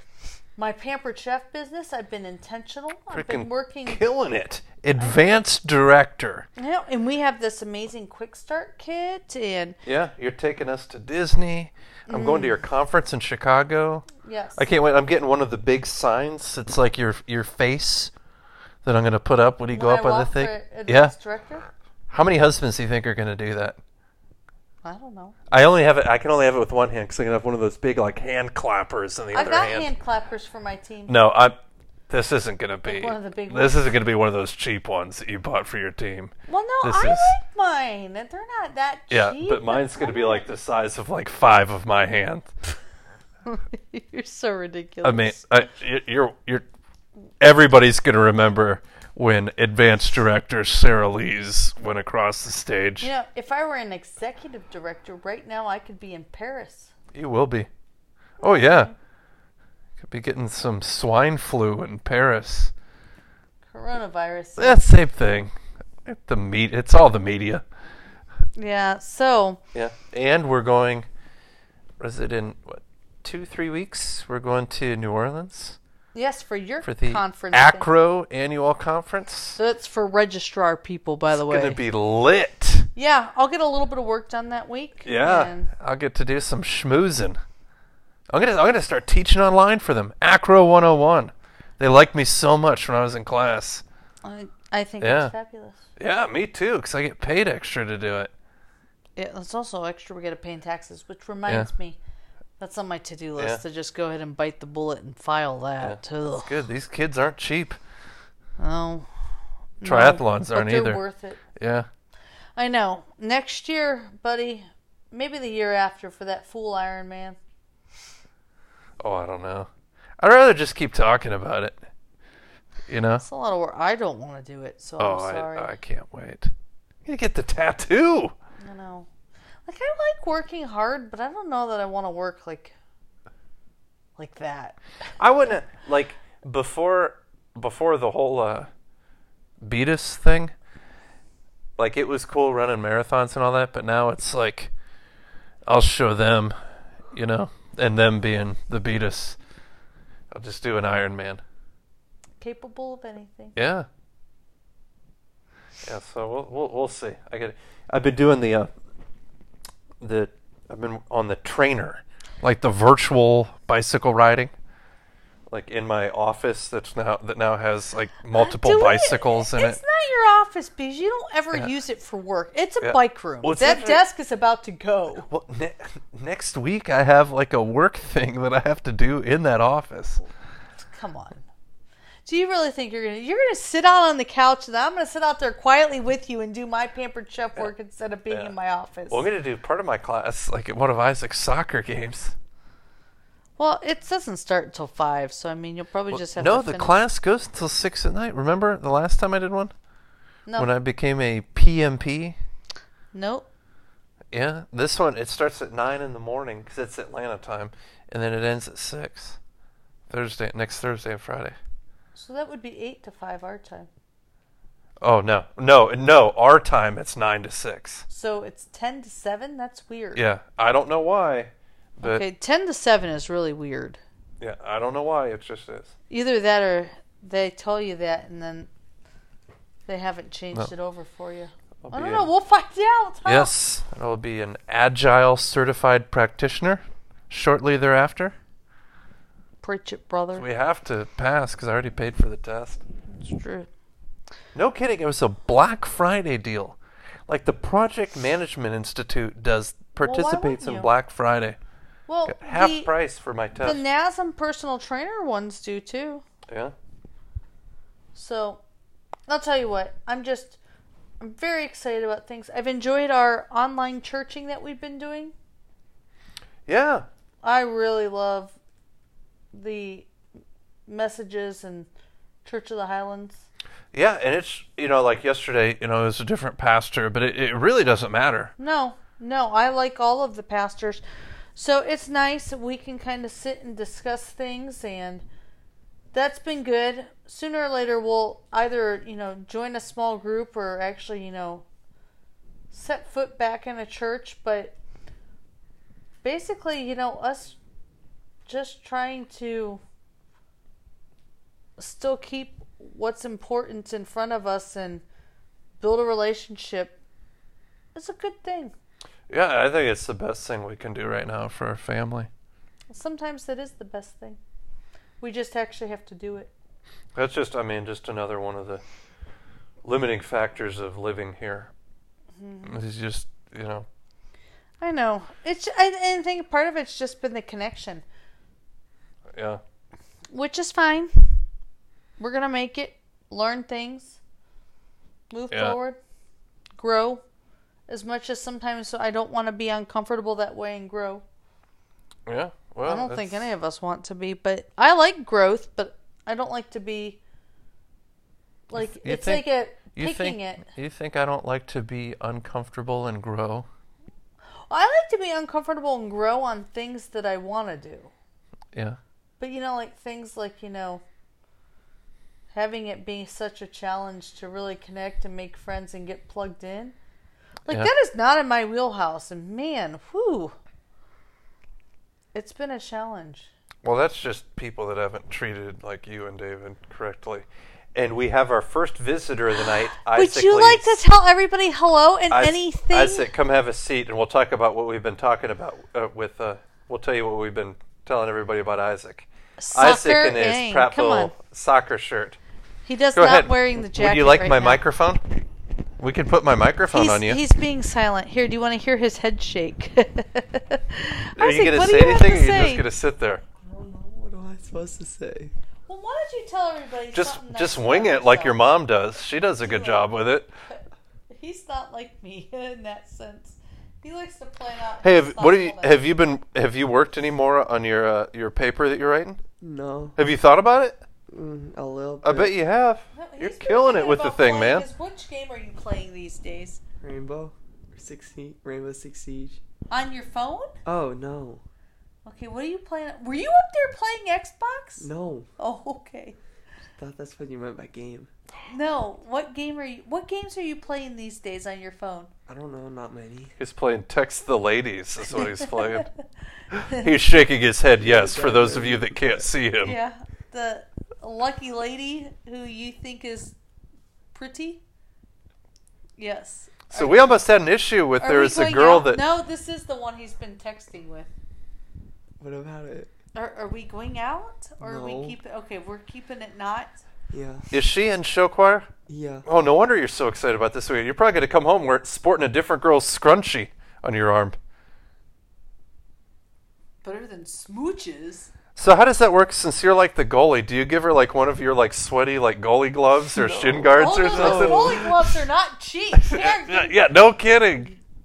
My pampered chef business, I've been intentional. I've been Freaking working Killing it. Advanced director. yeah, and we have this amazing quick start kit, and Yeah, you're taking us to Disney. I'm going Mm. to your conference in Chicago. yes, I can't wait. I'm getting one of the big signs. It's like your your face that I'm going to put up when you go When I up on the walk thing. for Yeah. advanced director. How many husbands do you think are going to do that? I don't know. I only have it. I can only have it with one hand because I can have one of those big like hand clappers in the I've other got hand. hand clappers for my team. No, I. This isn't going to be one of the big This isn't going to be one of those cheap ones that you bought for your team. Well, no, This I is- like mine. They're not that Yeah, cheap. but mine's going to be like the size of like five of my hand. You're so ridiculous. I mean, I, you're- you're you're everybody's going to remember when advanced director Sarah Lees went across the stage. you know, if I were an executive director right now, I could be in Paris. You will be. Oh yeah, could be getting some swine flu in Paris. Coronavirus. Yeah, same thing. The meat. It's all the media. yeah. So Yeah, and we're going. Was it in what two, three weeks? We're going to New Orleans yes, for your for the conference, thing. Acro Annual Conference. So it's for registrar people, by the It's way. gonna be lit. yeah, I'll get a little bit of work done that week. Yeah, and- I'll get to do some schmoozing. I'm gonna I'm gonna start teaching online for them. Acro 101. They liked me so much when I was in class. I, I think Yeah. it's fabulous. Yeah, me too, 'cause I get paid extra to do it. Yeah, it's also extra. We got to pay in taxes, which reminds me, that's on my to-do list Yeah. to just go ahead and bite the bullet and file that. Ugh. Good. These kids aren't cheap. Oh, Triathlons but aren't they're either. worth it. Yeah. I know. Next year, buddy, maybe the year after for that fool Iron Man. Oh, I don't know. I'd rather just keep talking about it. You know. It's a lot of work. I don't want to do it, so Oh, I'm sorry. I, I, I can't wait. I'm gonna get the tattoo. know. Like I like working hard, but I don't know that I want to work like like that. I wouldn't like before before the whole uh, Beatus thing. Like it was cool running marathons and all that, but now it's like I'll show them, you know, and them being the Beatus. I'll just do an Iron Man. Capable of anything. Yeah. Yeah, so we'll we'll, we'll see. I get. I've been doing the uh, the I've been on the trainer, like the virtual bicycle riding, like in my office that's now that now has like multiple Do we- bicycles in It's it. not your office, because you don't ever use it for work. It's a Yeah. bike room. Well, it's that inter- desk is about to go. Well, ne- next week I have like a work thing that I have to do in that office. Come on. Do you really think you're gonna you're gonna sit out on the couch and I'm gonna sit out there quietly with you and do my pampered chef work instead of being Yeah. in my office? Well, Well, I'm gonna do part of my class like at one of Isaac's soccer games. it doesn't start until five, so I mean you'll probably just have no, to the finish- class goes until six at night. Remember the last time I did one? No, when I became a PMP. nope. Yeah, this one it starts at nine in the morning because it's Atlanta time, and then it ends at six. Thursday, next Thursday and Friday. So that would be eight to five our time. Oh no, no, no! Our time it's nine to six. So it's ten to seven. That's weird. Yeah, I don't know why, but Okay, ten to seven is really weird. yeah, I don't know why it just is. Either that or they tell you that and then they haven't changed it over for you. I'll I be don't a- know. We'll find out. huh? Yes, and I'll be an agile certified practitioner shortly thereafter. Preach it, brother. We have to pass because I already paid for the test. It's true. No kidding. It was a Black Friday deal. Like the Project Management Institute does why wouldn't participates you? in Black Friday. Well, Half the, price for my the test. NASM personal trainer ones do too. yeah. So I'll tell you what. I'm just. I'm very excited about things. I've enjoyed our online churching that we've been doing. Yeah. I really love the messages and Church of the Highlands. Yeah, and it's you know like yesterday, you know, it was a different pastor, but it, it really doesn't matter. No, no, I like all of the pastors. So it's nice that we can kind of sit and discuss things and that's been good. Sooner or later we'll either, you know, join a small group or actually, you know, set foot back in a church, but basically, you know, us just trying to still keep what's important in front of us and build a relationship is a good thing. Yeah, I think it's the best thing we can do right now for our family. Sometimes that is the best thing. We just actually have to do it. That's just, I mean, just another one of the limiting factors of living here. Mm-hmm. It's just, you know, I know. It's I, I think part of it's just been the connection, yeah, which is fine. We're gonna make it, learn things, move Yeah. forward, grow. As much as sometimes I don't want to be uncomfortable that way and grow. yeah. Well, I don't think that's- any of us want to be, but I like growth, but I don't like to be like you it's think- like a You picking think it. you think I don't like to be uncomfortable and grow? I like to be uncomfortable and grow on things that I want to do. Yeah, But you know, like things like you know, having it be such a challenge to really connect and make friends and get plugged in. Like Yeah. that is not in my wheelhouse, and man, whew, it's been a challenge. Well, that's just people that haven't treated like you and David correctly. And we have our first visitor of the night. Would you like to tell everybody hello and Isaac, anything? Isaac, come have a seat, and we'll talk about what we've been talking about. Uh, with uh, we'll tell you what we've been telling everybody about Isaac. Soccer, Isaac in his dang, Pratt come on. Bowl soccer shirt. He does Go not ahead. wearing the jacket. Would you like right my now. microphone? We could put my microphone He's, on you. he's being silent. Here, do you want to hear his head shake? Are you going to say anything, or are you just going to sit there? don't know. What am I supposed to say? Well, why don't you tell everybody? Just something nice just about wing it like your yourself? mom does. She does a good job with it. He's not like me in that sense. He likes to plan out. Hey, his have, what have you thoughtful day. have you been have you worked any more on your uh, your paper that you're writing? No, Have you thought about it? mm, a little. Bit. I bet you have. No, he's You're been killing it thinking with the about thing, playing man. this- Which game are you playing these days? Rainbow, or Six Sie- Rainbow Six Siege. On your phone? Oh no, Okay, what are you playing? Were you up there playing Xbox? no! Oh, okay. I thought that's what you meant by game. No, what game are you? What games are you playing these days on your phone? I don't know, not many. He's playing Text the Ladies, is what he's playing. he's shaking his head, yes, for those of you that can't see him. Yeah, the lucky lady who you think is pretty. Yes. So we almost had an issue with Are there we was a going girl out? that. No, this is the one he's been texting with. What about it? Are, are we going out? Or are we No. keep okay, we're keeping it not. Yeah, Is she in show choir? yeah. Oh, no wonder you're so excited about this week. You're probably going to come home where it's sporting a different girl's scrunchie on your arm. Better than smooches. So how does that work? Since you're like the goalie, do you give her like one of your like sweaty like goalie gloves or shin guards Oh or no, those something? bowling gloves are not cheap. yeah, They're- yeah, no kidding.